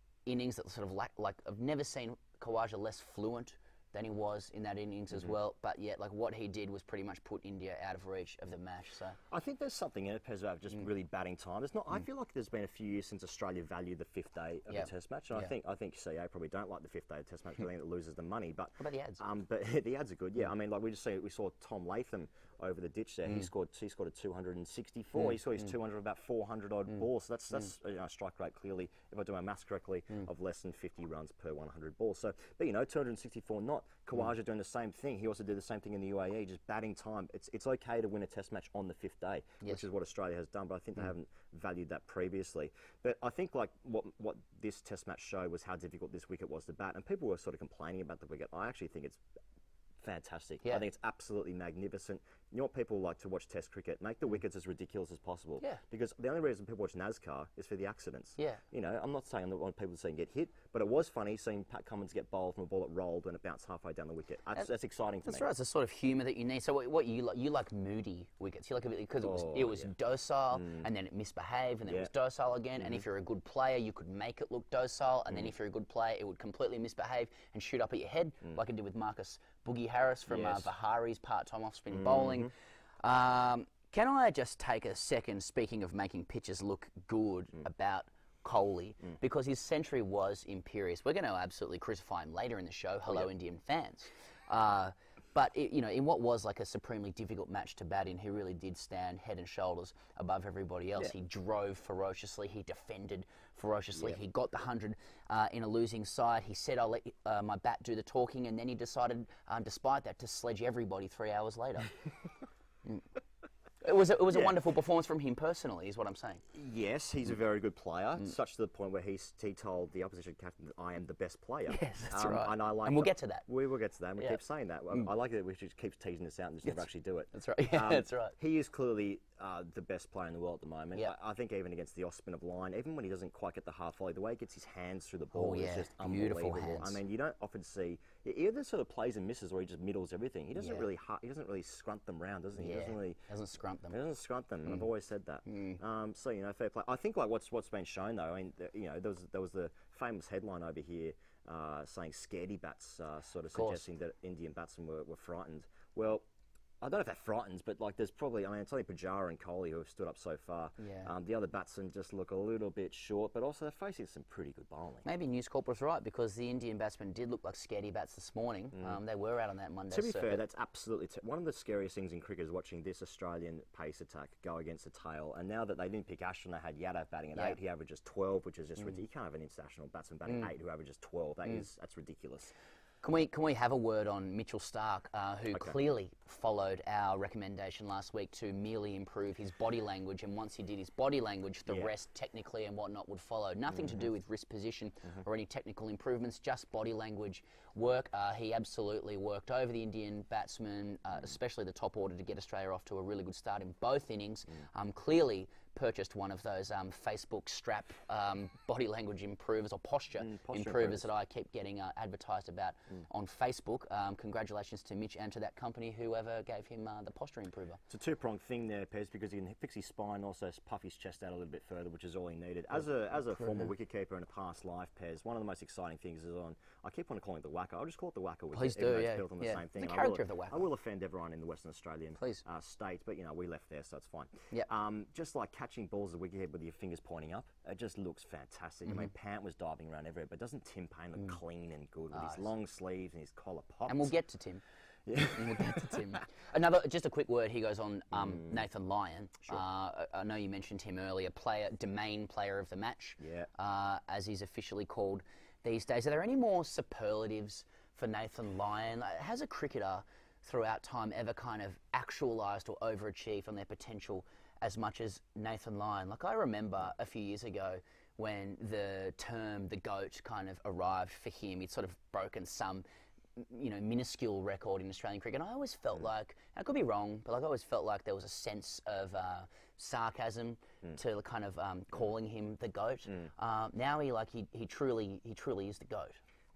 innings that sort of like like I've never seen Khawaja less fluent than he was in that innings as mm-hmm. well. But yet, like what he did was pretty much put India out of reach of the match. So I think there's something in it, Pez, about just mm. really batting time. There's not. I mm. feel like there's been a few years since Australia valued the fifth day of Yep. a Test match, and I think I think CA probably don't like the fifth day of Test match. I think it loses the money. But about the ads? Um, but the ads are good. Yeah, mm. I mean, like we just see, we saw Tom Latham over the ditch there. He mm. scored. He scored a 264. Mm. He scored his mm. 200 about 400 odd balls. So that's that's you know, a strike rate clearly, if I do my maths correctly, of less than 50 runs per 100 balls. So, but you know, 264 not. Khawaja doing the same thing. He also did the same thing in the UAE, just batting time. It's it's okay to win a Test match on the fifth day, Yes. which is what Australia has done. But I think they haven't valued that previously. But I think like what what this Test match showed was how difficult this wicket was to bat, and people were sort of complaining about the wicket. I actually think it's fantastic. Yeah. I think it's absolutely magnificent. You know what people like to watch Test cricket? Make the hmm. wickets as ridiculous as possible. Yeah. Because the only reason people watch NASCAR is for the accidents. Yeah. You know, I'm not saying that want people to him get hit, but it was funny seeing Pat Cummins get bowled from a ball that rolled and it bounced halfway down the wicket. That's, that's exciting to That's me. That's right. It's the sort of humour that you need. So what, what you like? You like moody wickets. You like because it was Oh, it was yeah. docile, and then it misbehaved, and then it was Mm-hmm. docile again. And if you're a good player, you could make it look docile, and then if you're a good player, it would completely misbehave and shoot up at your head, like it did with Marcus Boogie Harris from Mm. Yes. Mm-hmm. uh, part-time off-spin bowling. Um, can I just take a second, speaking of making pitches look good, Mm. About Kohli because his century was imperious. We're going to absolutely crucify him later in the show. Hello, Indian fans. Uh, but it, you know, in what was like a supremely difficult match to bat in, he really did stand head and shoulders above everybody else. He drove ferociously. He defended ferociously. He got the hundred uh, in a losing side. He said, "I'll let uh, my bat do the talking," and then he decided, um, despite that, to sledge everybody three hours later. It was a, it was a Yeah. wonderful performance from him personally, is what I'm saying. Yes, he's a very good player, such to the point where he's, he told the opposition captain that I am the best player. Um, Yes, that's right. And I like. And we'll get to that. We will get to that. and We Yeah. keep saying that. I- I like that we just keep teasing this out and just never actually do it. That's right. Yeah, Um, that's right. He is clearly uh, the best player in the world at the moment. Yeah. I, I think even against the off-spin of Lyon, even when he doesn't quite get the half volley, the way he gets his hands through the ball Oh, yeah. is just Beautiful unbelievable. I mean, you don't often see he either sort of plays and misses or he just middles everything. He doesn't Yeah. really he doesn't really scrunt them round, does he? He Yeah, doesn't really doesn't scrump them. it doesn't scrunt them. Mm. and I've always said that. Um, so you know, fair play. I think like what's what's been shown though. I mean, the, you know, there was there was the famous headline over here uh, saying "scaredy bats," uh, sort of, course. suggesting that Indian batsmen were, were frightened. Well. I don't know if that frightens, but like there's probably I mean it's only Pujara and Kohli who have stood up so far. Yeah. Um, the other batsmen just look a little bit short, but also they're facing some pretty good bowling. Maybe News Corp was right because the Indian batsmen did look like scaredy bats this morning. Um, they were out on that Monday. Mm. To be circuit. fair, that's absolutely one of the scariest things in cricket is watching this Australian pace attack go against the tail. And now that they didn't pick Ashwin, they had Yadav batting at Yeah. eight. He averages twelve, which is Mm. just ridiculous. You can't have an international batsman batting eight who averages twelve. That is that's ridiculous. Can we can we have a word on Mitchell Stark, uh, who clearly followed our recommendation last week to merely improve his body language, and once he did his body language, the Yeah. rest technically and whatnot would follow. Nothing to do with wrist position or any technical improvements, just body language work. Uh, he absolutely worked over the Indian batsmen, uh, especially the top order, to get Australia off to a really good start in both innings. Um, clearly purchased one of those um, Facebook strap um, body language improvers or posture, posture improvers improvers. that I keep getting uh, advertised about on Facebook. Um, congratulations to Mitch and to that company, whoever gave him uh, the posture improver. It's a two pronged thing there, Pez, because he can fix his spine and also puff his chest out a little bit further, which is all he needed. As a as a former wicketkeeper in a past life, Pez, one of the most exciting things is on. I keep on calling it the whacker. I'll just call it the whacker. Please do, yeah, built on the yeah. same thing. The I will- character of the whacker. I will offend everyone in the Western Australian Please. Uh, state, but you know we left there, so it's fine. Yep. Um, just like catching balls as a wicketkeeper with your fingers pointing up, it just looks fantastic. I mean, Mm-hmm. Pant was diving around everywhere, but doesn't Tim Paine look clean and good with Ah, his long sleeves and his collar popped? And we'll get to Tim. Yeah. and we'll get to Tim. Another, just a quick word. He goes on um, Mm. Nathan Lyon. Uh, I- I know you mentioned him earlier. Player, domain player of the match. Yeah. Uh, as he's officially called these days. Are there any more superlatives for Nathan Lyon? Has a cricketer throughout time ever kind of actualised or overachieved on their potential as much as Nathan Lyon? Like I remember a few years ago when the term the goat kind of arrived for him. He'd sort of broken some you know, minuscule record in Australian cricket. And I always felt like, and I could be wrong, but like I always felt like there was a sense of uh, sarcasm to the kind of um, calling him the goat. Uh, now he like he, he truly he truly is the goat.